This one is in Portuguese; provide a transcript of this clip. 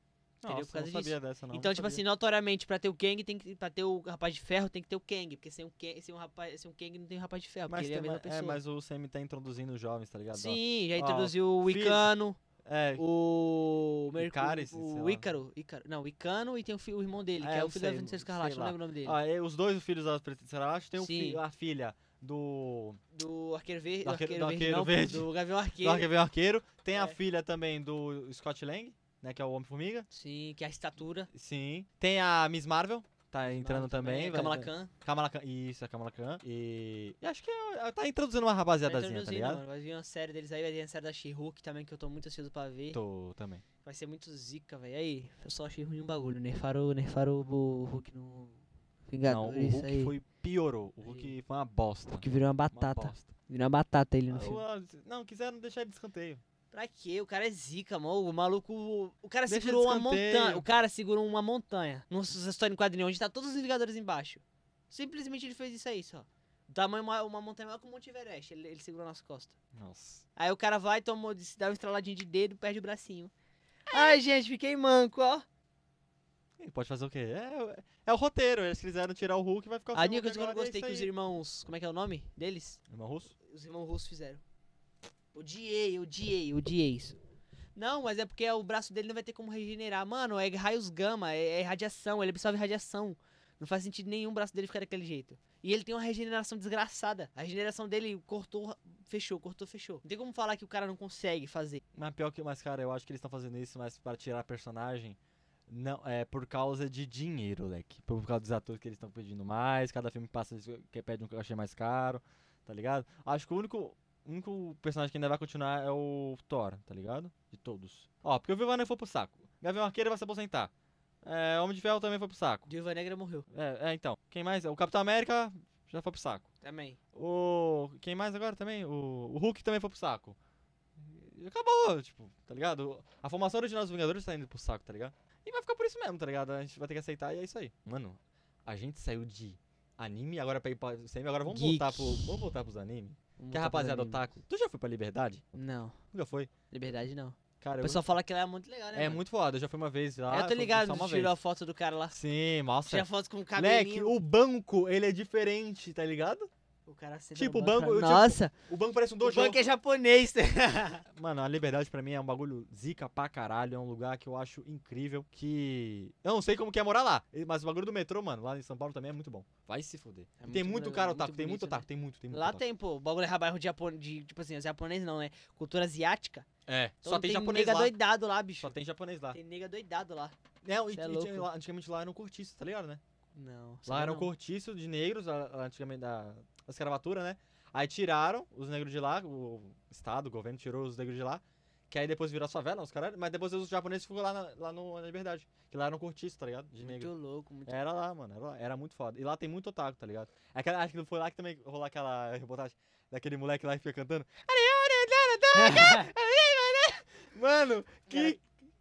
Entendeu? Por Nossa, não causa sabia dessa, não. então, não tipo assim, sabia. notoriamente, pra ter o Kang, tem que, pra ter o rapaz de ferro, tem que ter o Kang, porque sem o Kang, sem o rapaz, sem o Kang não tem o rapaz de ferro, Mas, porque ele é a tem- mesma é, pessoa. mas o Sam tá introduzindo os jovens, tá ligado? Ó, Sim, já Ó, introduziu o filho- Wicano. É, O. Merc- Icaris, sei o, o lá. Ícaro, Ícaro. Não, o Icano e tem o, fi- o irmão dele, É, que é eu o filho da sei, Feiticeira sei Escarlate, lá. não lembro o nome dele. ó, é, os dois filhos da Feiticeira Acho tem o fi- Sim. a filha do. Do Arqueiro Verde. Do Arqueiro- Do Arqueiro, do Arqueiro Verde, não, Verde. Do Gavião Do Arqueiro. Arqueiro Arqueiro. Tem a É. filha também do Scott Lang, né? Que é o Homem-Formiga. Sim, que é a estatura. Sim. Tem a Miss Marvel, tá entrando Marvel também. é vai- Kamala Khan. Kamala Khan. Isso, a Kamala Khan. E. e acho que é- tá introduzindo uma rapaziadazinha, tá Introduzindo, né? ligado? mano, Vai vir uma série deles aí, vai vir a série da She-Hulk também, que eu tô muito ansioso pra ver. Tô também. Vai ser muito zica, velho. Aí, eu só achei ruim um bagulho. Nerfaram, nerfaram o Hulk no Não, o Vingador. isso Hulk aí. foi piorou. O Hulk foi uma bosta. Que virou uma Uma batata. bosta. Virou uma batata ele no Ah, filme. o- Não, quiseram deixar ele de escanteio. Pra quê? O cara é zica, mano. O maluco. O cara Deixa segurou de uma escanteio. montanha. O cara segurou uma montanha. Nossa história em quadrinho, onde tá todos os Vingadores embaixo. Simplesmente ele fez isso aí, só. O Tamanho maior- uma montanha maior que o Monte Everest. Ele, ele segurou nas costas. Nossa. Aí o cara vai, tomou, dá uma estraladinha de dedo, perde o bracinho. Ai, gente, fiquei manco, ó. Ele pode fazer o quê? É, o- é o roteiro. Eles quiseram tirar o Hulk e vai ficar A sem o Hulk única coisa que eu não agora, é gostei isso que os aí. irmãos. Como é que é o nome deles? Irmão russo? Os irmãos russos fizeram. Odiei, odiei, odiei isso. Não, mas é porque o braço dele não vai ter como regenerar. Mano, é raios gama, é, é radiação, ele absorve radiação. Não faz sentido nenhum o braço dele ficar daquele jeito. E ele tem uma regeneração desgraçada. A regeneração dele cortou, fechou, cortou, fechou. Não tem como falar que o cara não consegue fazer. Mas pior que, mas cara, eu acho que eles estão fazendo isso mais para tirar personagem. Não, é por causa de dinheiro, leque. Por causa dos atores que eles estão pedindo mais, cada filme que passa eles que pede um cachê mais caro, tá ligado? Acho que o único, o único personagem que ainda vai continuar é o Thor, tá ligado? De todos. Ó, porque o Viúva Negra foi pro saco. Gavião Arqueiro vai se aposentar. É, Homem de Ferro também foi pro saco. Viúva Negra morreu. É, é, então. Quem mais? O Capitão América já foi pro saco. Também. O. Quem mais agora também? O, o Hulk também foi pro saco. E Acabou, tipo, tá ligado? A formação original dos Vingadores tá indo pro saco, tá ligado? E vai ficar por isso mesmo, tá ligado? A gente vai ter que aceitar e é isso aí. Mano, a gente saiu de anime agora pra ir pra cinema, agora vamos Geek. voltar pro. Vamos voltar pros animes. Que a rapaziada otaku. Tu já foi pra Liberdade? Não, Nunca foi? liberdade não. Cara, O eu- pessoal fala que ela é muito legal, né? é mano? muito foda. Eu já fui uma vez lá. Eu tô fui ligado, só uma tirou a vez. foto do cara lá. Sim, Tira nossa. foto com o Leque, cabelinho. o banco, ele é diferente, tá ligado? O cara senta Tipo, no o banco, banco- fala, eu, tipo, Nossa, O banco parece um o dojo. banco é japonês. Mano, a liberdade pra mim é um bagulho zica pra caralho. É um lugar que eu acho incrível. Que. Eu não sei como que é morar lá. e- Mas o bagulho do metrô, mano, lá em São Paulo também é muito bom. Vai se fuder. É E tem muito muito legal, cara muito otaku, tem muito bonito, né? otaku, tem muito, tem muito. Lá otaku. tem, pô, o bagulho é bairro de, Japon... de, tipo assim, japonês não, né? Cultura asiática. É, Então só tem, japonês nega lá. doidado lá, bicho. Só tem japonês lá. Tem nega doidado lá. Não, e, Cê é e tinha louco. lá- antigamente lá eram cortiços, tá ligado, né? Não. Lá eram não. cortiços de negros, a- a- antigamente da, da escravatura, né? Aí tiraram os negros de lá, o Estado, o governo tirou os negros de lá. Que aí depois virou as favelas, os caras. Mas depois os japoneses ficou lá, na, lá no, na Liberdade. Que lá eram cortiços, tá ligado? De É. negro. Muito louco, muito Era lá, mano. Era, lá, era muito foda. E lá tem muito otaku, tá ligado? Aquela, acho que foi lá que também rolou aquela reportagem daquele moleque lá que fica cantando. "Ariana, Ariana, Mano, que